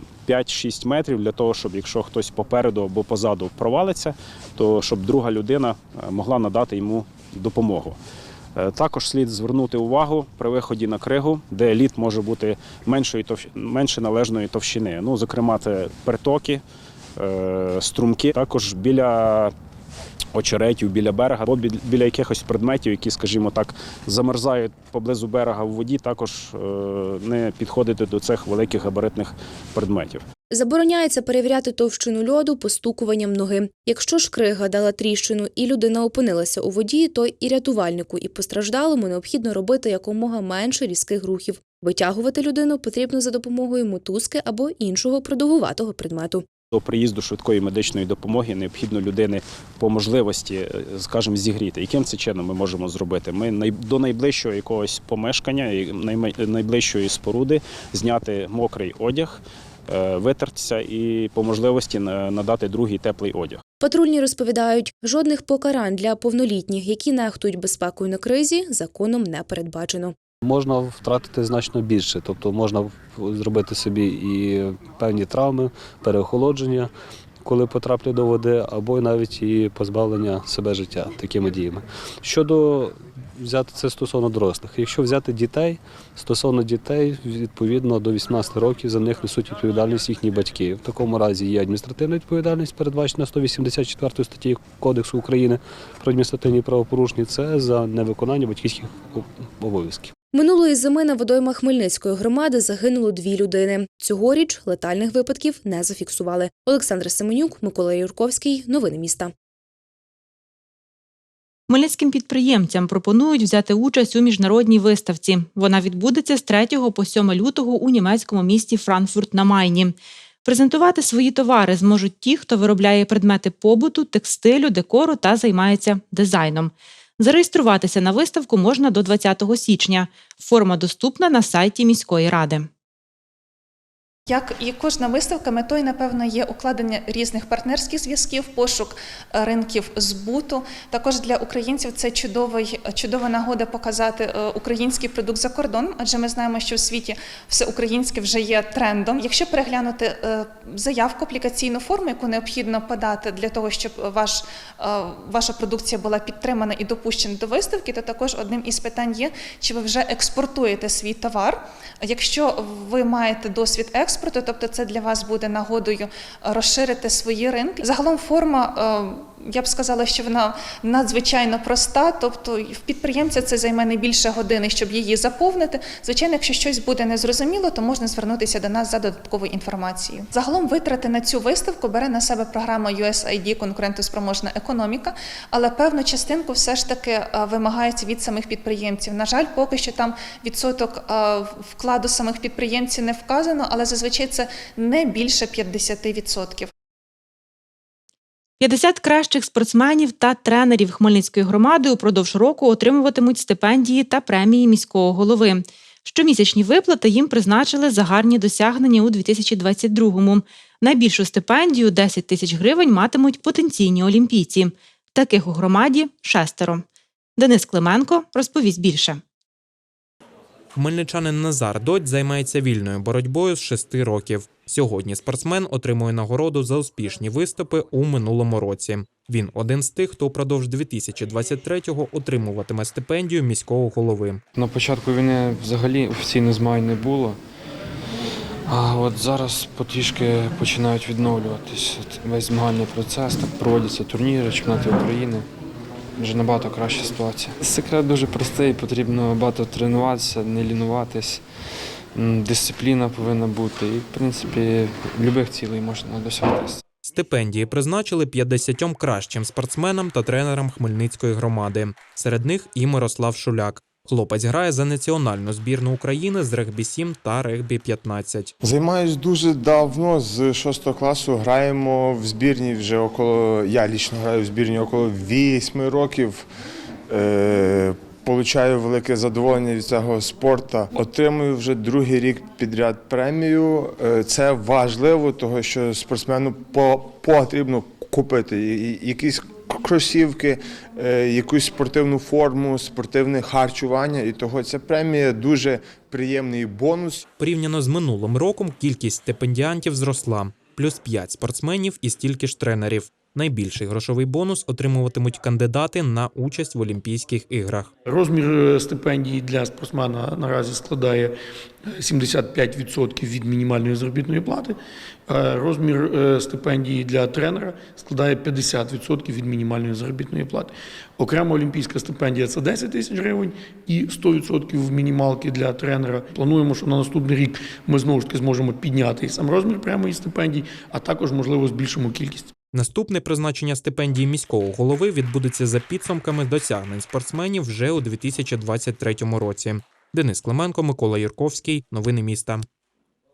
5-6 метрів для того, щоб якщо хтось попереду або позаду провалиться, то щоб друга людина е, могла надати йому допомогу. Е, Також слід звернути увагу при виході на кригу, де лід може бути меншої менше належної товщини. Ну, зокрема, це притоки, е, струмки. Також біля очеретів, біля берега, або біля якихось предметів, які, скажімо так, замерзають поблизу берега в воді, також е, не підходити до цих великих габаритних предметів. Забороняється перевіряти товщину льоду постукуванням ноги. Якщо ж крига дала тріщину і людина опинилася у воді, то і рятувальнику, і постраждалому необхідно робити якомога менше різких рухів. Витягувати людину потрібно за допомогою мотузки або іншого продовгуватого предмету. До приїзду швидкої медичної допомоги необхідно людини по можливості, е, скажімо, зігріти. Яким це чином ми можемо зробити? Ми до найближчого якогось помешкання, найближчої споруди зняти мокрий одяг, витертися і по можливості надати другий теплий одяг. Патрульні розповідають, жодних покарань для повнолітніх, які нехтують безпекою на кризі, законом не передбачено. Можна втратити значно більше, тобто можна зробити собі і певні травми, переохолодження, коли потраплять до води, або навіть і позбавлення себе життя такими діями. Щодо взяти це стосовно дорослих, якщо взяти дітей, стосовно дітей, відповідно до 18 років за них несуть відповідальність їхні батьки. В такому разі є адміністративна відповідальність, передбачена 184 статті Кодексу України про адміністративні правопорушення. Це за невиконання батьківських обов'язків. Минулої зими на водоймах Хмельницької громади загинуло дві людини. Цьогоріч летальних випадків не зафіксували. Олександр Семенюк, Микола Юрковський. Новини міста. Хмельницьким підприємцям пропонують взяти участь у міжнародній виставці. Вона відбудеться з 3 по 7 лютого у німецькому місті Франкфурт на Майні. Презентувати свої товари зможуть ті, хто виробляє предмети побуту, текстилю, декору та займається дизайном. Зареєструватися на виставку можна до 20 січня. Форма доступна на сайті міської ради. Як і кожна виставка, метою, напевно, є укладення різних партнерських зв'язків, пошук е, ринків збуту. Також для українців це чудовий, чудова нагода показати е, український продукт за кордоном, адже ми знаємо, що в світі все українське вже є трендом. Якщо переглянути е, заявку, аплікаційну форму, яку необхідно подати для того, щоб ваш, е, ваша продукція була підтримана і допущена до виставки, то також одним із питань є, чи ви вже експортуєте свій товар. Якщо ви маєте досвід експорту, тобто це для вас буде нагодою розширити свої ринки. Загалом форма, е, я б сказала, що вона надзвичайно проста, тобто в підприємця це займе не більше години, щоб її заповнити. Звичайно, якщо щось буде незрозуміло, то можна звернутися до нас за додатковою інформацією. Загалом витрати на цю виставку бере на себе програма USAID конкурентоспроможна економіка, але певну частинку все ж таки е, вимагається від самих підприємців. На жаль, поки що там відсоток е, вкладу самих підприємців не вказано, але зазвичай це не більше 50%. 50 кращих спортсменів та тренерів Хмельницької громади упродовж року отримуватимуть стипендії та премії міського голови. Щомісячні виплати їм призначили за гарні досягнення у 2022-му. Найбільшу стипендію 10 тисяч гривень матимуть потенційні олімпійці. Таких у громаді шестеро. Денис Клименко розповість більше. Хмельничанин Назар Додь займається вільною боротьбою з шести років. Сьогодні спортсмен отримує нагороду за успішні виступи у минулому році. Він один з тих, хто впродовж 2023-го отримуватиме стипендію міського голови. На початку війни взагалі офіційно змагань не було. А от зараз потрішки починають відновлюватись весь змагальний процес, так проводяться турніри, чемпіонати України. Вже набагато краща ситуація. Секрет дуже простий, потрібно багато тренуватися, не лінуватись. Дисципліна повинна бути. І, в принципі, будь-яких цілей можна досягтися. Стипендії призначили 50 кращим спортсменам та тренерам Хмельницької громади. Серед них і Мирослав Шуляк. Хлопець грає за національну збірну України з регбі 7 та регбі 15. Займаюсь дуже давно, з 6 класу граємо в збірні вже около, я лічно граю в збірні около 8 років. Е, Получаю велике задоволення від цього спорту. Отримую вже другий рік підряд премію. Е, Це важливо, тому що спортсмену по- потрібно купити якісь кросівки, е, якусь спортивну форму, спортивне харчування. І того ця премія дуже приємний бонус. Порівняно з минулим роком кількість стипендіантів зросла плюс 5 спортсменів і стільки ж тренерів. Найбільший грошовий бонус отримуватимуть кандидати на участь в Олімпійських іграх. Розмір е, стипендії для спортсмена наразі складає е, 75% від мінімальної заробітної плати. Е, Розмір е, стипендії для тренера складає 50% від мінімальної заробітної плати. Окрема олімпійська стипендія це 10 тисяч гривень і 100% мінімалки для тренера. Плануємо, що на наступний рік ми знову ж таки зможемо підняти і сам розмір прямої стипендії, а також можливо збільшимо кількість. Наступне призначення стипендії міського голови відбудеться за підсумками досягнень спортсменів вже у 2023 році. Денис Клименко, Микола Юрковський. Новини міста.